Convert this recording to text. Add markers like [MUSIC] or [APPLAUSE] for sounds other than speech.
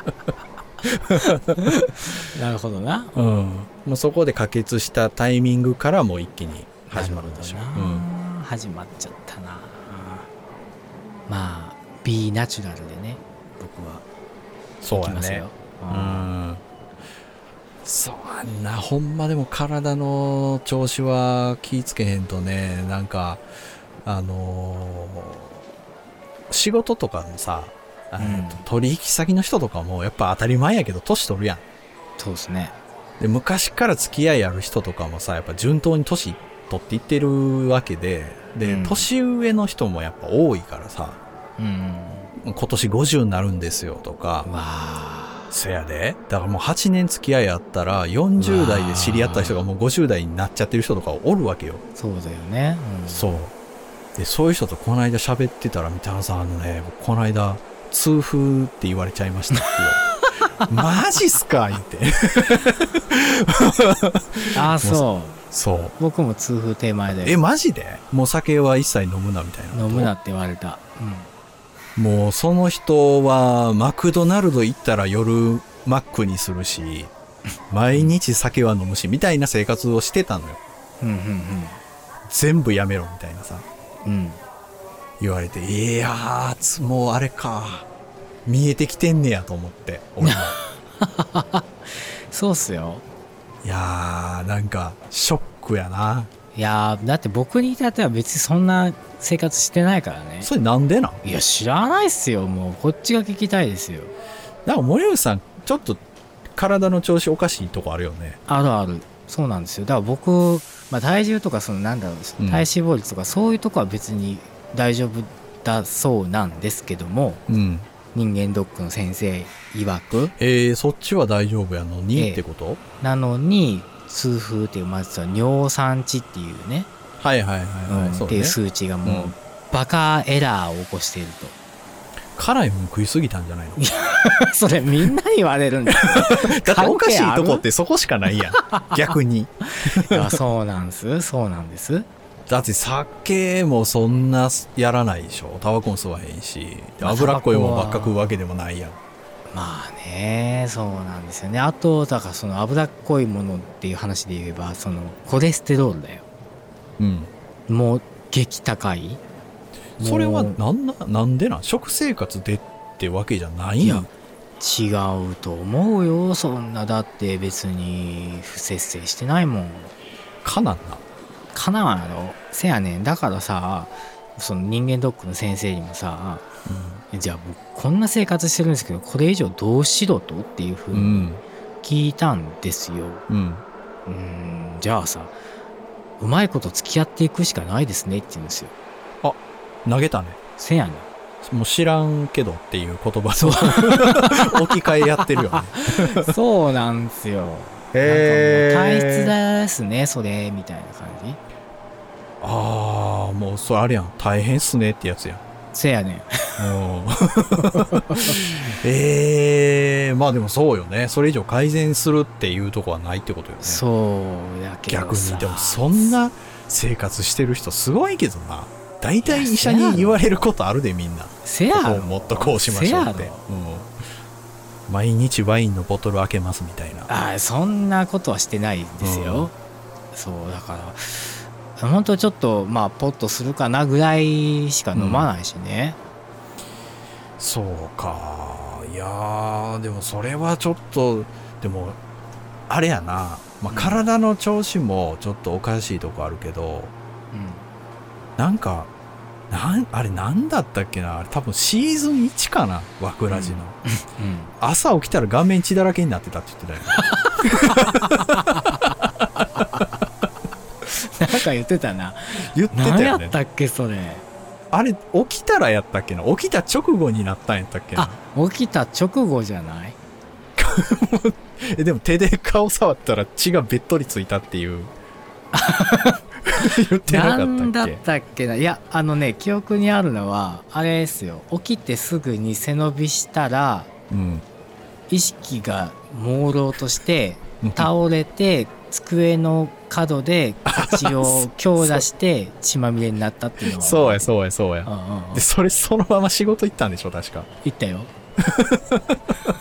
ねなるほどなうん。もうそこで可決したタイミングからもう一気に始まるんでしょ。なうるほどん、な始まっちゃったなまあ B ナチュラルでね僕はそう行やきますねよ。、ううんん。そうあんなほんまでも体の調子は気ぃつけへんとねなんかあのー仕事とかのさ、あのうん取引先の人とかもやっぱ当たり前やけど年取るやんそうですねで昔から付き合いある人とかもさやっぱ順当に年取っていってるわけでで、うん年上の人もやっぱ多いからさうん今年50になるんですよとかう、わせやでだからもう8年付き合いあったら40代で知り合った人がもう50代になっちゃってる人とかおるわけよそうだよね、うんそうでそういう人とこの間喋ってたらみたいなさんあのね僕この間痛風って言われちゃいましたって [LAUGHS] 言われてマジっすか言ってああそうそう僕も痛風手前でえマジでもう酒は一切飲むなみたいな飲むなって言われた、うん、もうその人はマクドナルド行ったら夜マックにする [LAUGHS] し毎日酒は飲むしみたいな生活をしてたのようんうん全部やめろみたいなさうんうん言われていやーつもうあれか見えてきてんねやと思って [LAUGHS] 俺もそうっすよいやーなんかショックやないやーだって僕に至っては別にそんな生活してないからねそれなんでなんいや知らないっすよもうこっちが聞きたいですよなんか森内さんちょっと体の調子おかしいとこあるよねあるあるそうなんですよだから僕、まあ、体重とかそのなんだろううん体脂肪率とかそういうとこは別に大丈夫だそうなんですけどもうん人間ドックの先生曰くえー、そっちは大丈夫やのに、ええってことなのに痛風っていうまずは尿酸値っていうねはいはいはいはい、うんそっうていうね数値がもう、うんバカエラーを起こしていると辛いもん食いすぎたんじゃないの [LAUGHS] それみんなに言われるん [LAUGHS] だよだっておかしいとこっ関係てそこしかない [LAUGHS] やん逆にあるいやそうなんですそうなんですだって酒もそんなやらないでしょタバコも吸わへんしでまあ脂っこいもんばタバコっはか食うわけでもないやんまあねそうなんですよねあとだからその脂っこいものっていう話で言えばそのコレステロールだようんもう激高いそれはもうなんななんでなん食生活でってわけじゃないんいや違うと思うよそんなだって別に不節制してないもんかなんなかなわなのせやねんだからさその人間ドックの先生にもさじゃあ僕こんな生活してるんですけどこれ以上どうしろとっていうふううにん聞いたんですよ、うんうーんじゃあさうまいこと付き合っていくしかないですねって言うんですよ投げたねせやねんもう知らんけどっていう言葉と [LAUGHS] 置き換えやってるよねそうなんですよ。へーなんかもう体質ですね、それ、みたいな感じ。ああもうそれあれやん大変っすねってやつやんせやねん。うん [LAUGHS] ええまあでもそうよねそれ以上改善するっていうとこはないってことよねそうやけどさ。逆にでもそんな生活してる人すごいけどな大体医者いやに言われることあるでみんなせやころうもっとこうしましょうっせてやろ、うん毎日ワインのボトル開けますみたいなあーそんなことはしてないんですよ。そう、だから、本当ちょっと、まあ、ポッとするかなぐらいしか飲まないしね。そうかいやーでもそれはちょっとでもあれやな、まあ、体の調子もちょっとおかしいとこあるけど、なんかなんあれなんだったっけなあれ多分シーズン1かなワクラジの、うん。うん朝起きたら顔面血だらけになってたって言ってたよなんか言ってたな。言ってた何やよっねたっけ、それ。あれ起きたらやったっけな起きた直後になったんやったっけなあ、起きた直後じゃないえでも手で顔触ったら血がべっとりついたっていう [LAUGHS] 言ってなかったっけなんだったっけないやあのね記憶にあるのはあれですよ起きてすぐに背伸びしたらうん意識が朦朧として倒れて机の角で口を強打して血まみれになったっていうのはそうやそうやそううやんうんうんでそれそのまま仕事行ったんでしょ確か言ったよ